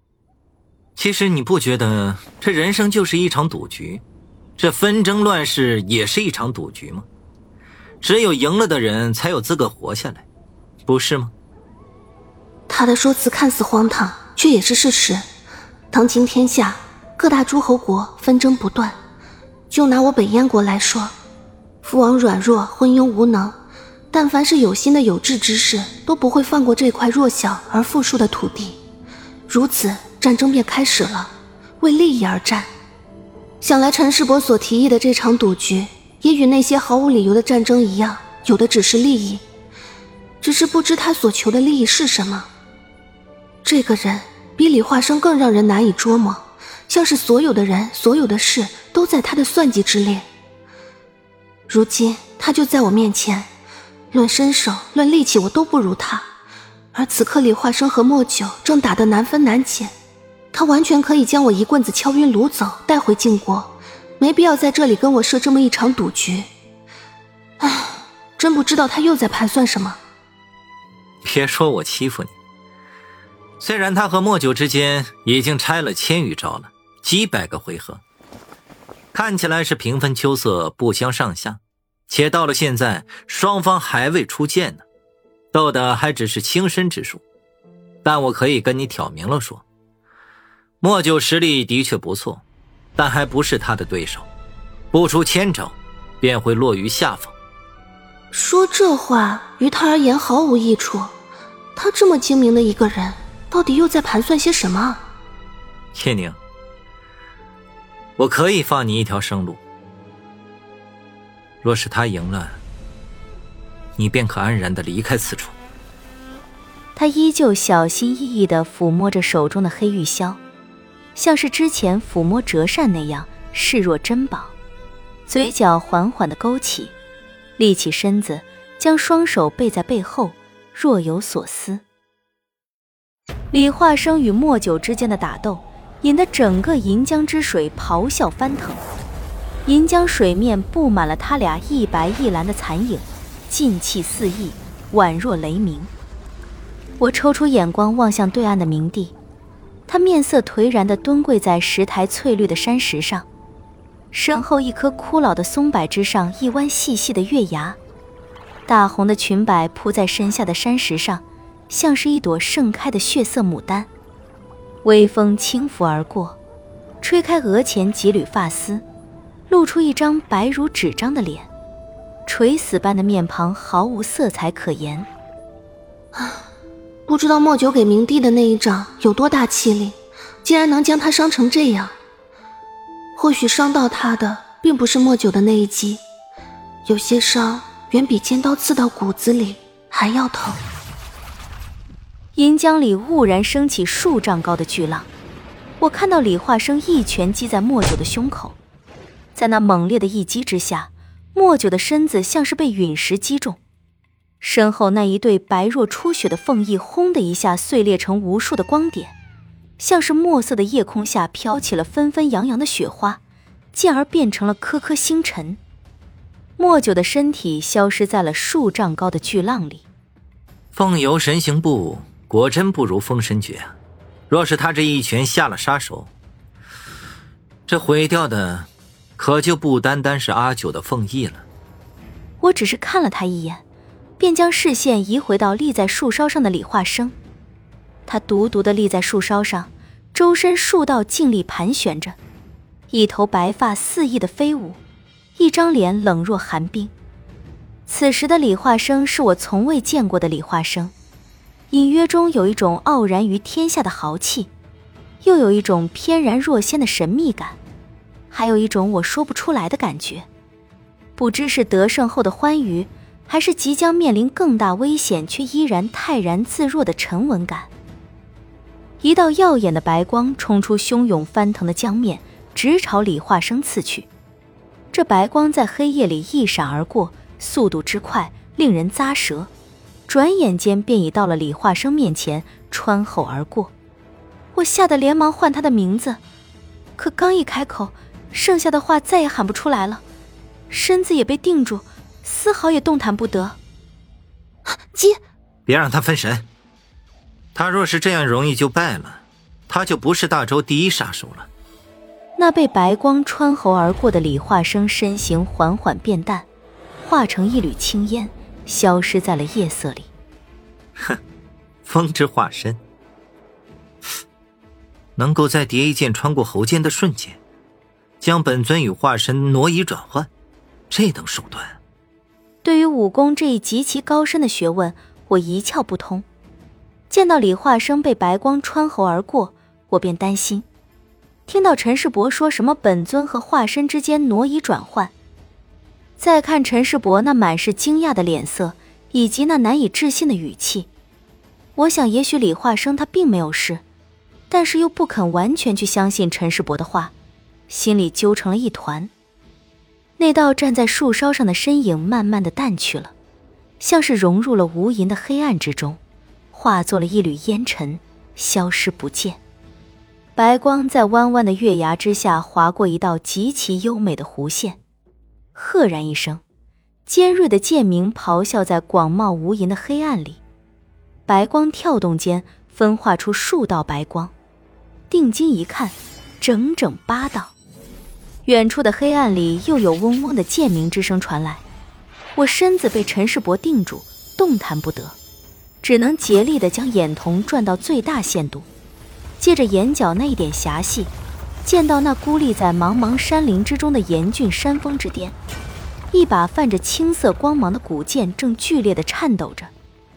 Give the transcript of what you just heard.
其实你不觉得这人生就是一场赌局，这纷争乱世也是一场赌局吗？只有赢了的人才有资格活下来，不是吗？他的说辞看似荒唐，却也是事实。当今天下各大诸侯国纷争不断，就拿我北燕国来说，父王软弱，昏庸无能。但凡是有心的有志之士，都不会放过这块弱小而富庶的土地。如此，战争便开始了，为利益而战。想来陈世伯所提议的这场赌局，也与那些毫无理由的战争一样，有的只是利益，只是不知他所求的利益是什么。这个人比李化生更让人难以捉摸，像是所有的人、所有的事都在他的算计之列。如今，他就在我面前。论身手，论力气，我都不如他。而此刻，李化生和莫九正打得难分难解，他完全可以将我一棍子敲晕掳走，带回晋国，没必要在这里跟我设这么一场赌局。唉，真不知道他又在盘算什么。别说我欺负你，虽然他和莫九之间已经拆了千余招了，几百个回合，看起来是平分秋色，不相上下。且到了现在，双方还未出剑呢，斗的还只是轻身之术。但我可以跟你挑明了说，莫九实力的确不错，但还不是他的对手，不出千招，便会落于下风。说这话于他而言毫无益处。他这么精明的一个人，到底又在盘算些什么？叶宁，我可以放你一条生路。若是他赢了，你便可安然的离开此处。他依旧小心翼翼的抚摸着手中的黑玉箫，像是之前抚摸折扇那样视若珍宝，嘴角缓缓的勾起，立起身子，将双手背在背后，若有所思。李化生与莫九之间的打斗，引得整个银江之水咆哮翻腾。银江水面布满了他俩一白一蓝的残影，劲气四溢，宛若雷鸣。我抽出眼光望向对岸的明帝，他面色颓然地蹲跪在石台翠绿的山石上，身后一棵枯老的松柏之上一弯细细的月牙，大红的裙摆铺在身下的山石上，像是一朵盛开的血色牡丹。微风轻拂而过，吹开额前几缕发丝。露出一张白如纸张的脸，垂死般的面庞毫无色彩可言。啊，不知道莫九给明帝的那一掌有多大气力，竟然能将他伤成这样。或许伤到他的并不是莫九的那一击，有些伤远比尖刀刺到骨子里还要疼。银江里兀然升起数丈高的巨浪，我看到李化生一拳击在莫九的胸口。在那猛烈的一击之下，莫九的身子像是被陨石击中，身后那一对白若初雪的凤翼，轰的一下碎裂成无数的光点，像是墨色的夜空下飘起了纷纷扬扬的雪花，进而变成了颗颗星辰。莫九的身体消失在了数丈高的巨浪里。凤游神行步，果真不如封神诀啊！若是他这一拳下了杀手，这毁掉的……可就不单单是阿九的凤翼了。我只是看了他一眼，便将视线移回到立在树梢上的李化生。他独独的立在树梢上，周身数道劲力盘旋着，一头白发肆意的飞舞，一张脸冷若寒冰。此时的李化生是我从未见过的李化生，隐约中有一种傲然于天下的豪气，又有一种翩然若仙的神秘感。还有一种我说不出来的感觉，不知是得胜后的欢愉，还是即将面临更大危险却依然泰然自若的沉稳感。一道耀眼的白光冲出汹涌翻腾的江面，直朝李化生刺去。这白光在黑夜里一闪而过，速度之快，令人咂舌。转眼间便已到了李化生面前，穿后而过。我吓得连忙唤他的名字，可刚一开口。剩下的话再也喊不出来了，身子也被定住，丝毫也动弹不得。接，别让他分神。他若是这样容易就败了，他就不是大周第一杀手了。那被白光穿喉而过的李化生身形缓缓变淡，化成一缕青烟，消失在了夜色里。哼，风之化身，能够在蝶衣剑穿过喉间的瞬间，将本尊与化身挪移转换，这等手段。对于武功这一极其高深的学问，我一窍不通。见到李化生被白光穿喉而过，我便担心。听到陈世伯说什么本尊和化身之间挪移转换，再看陈世伯那满是惊讶的脸色以及那难以置信的语气，我想也许李化生他并没有事，但是又不肯完全去相信陈世伯的话，心里揪成了一团。那道站在树梢上的身影慢慢的淡去了，像是融入了无垠的黑暗之中，化作了一缕烟尘，消失不见。白光在弯弯的月牙之下划过一道极其优美的弧线，赫然一声，尖锐的剑鸣咆哮在广袤无垠的黑暗里。白光跳动间分化出数道白光，定睛一看，整整八道。远处的黑暗里又有嗡嗡的剑鸣之声传来，我身子被陈世伯定住，动弹不得，只能竭力的将眼瞳转到最大限度。借着眼角那一点狭隙，见到那孤立在茫茫山林之中的严峻山峰之巅，一把泛着青色光芒的古剑正剧烈的颤抖着，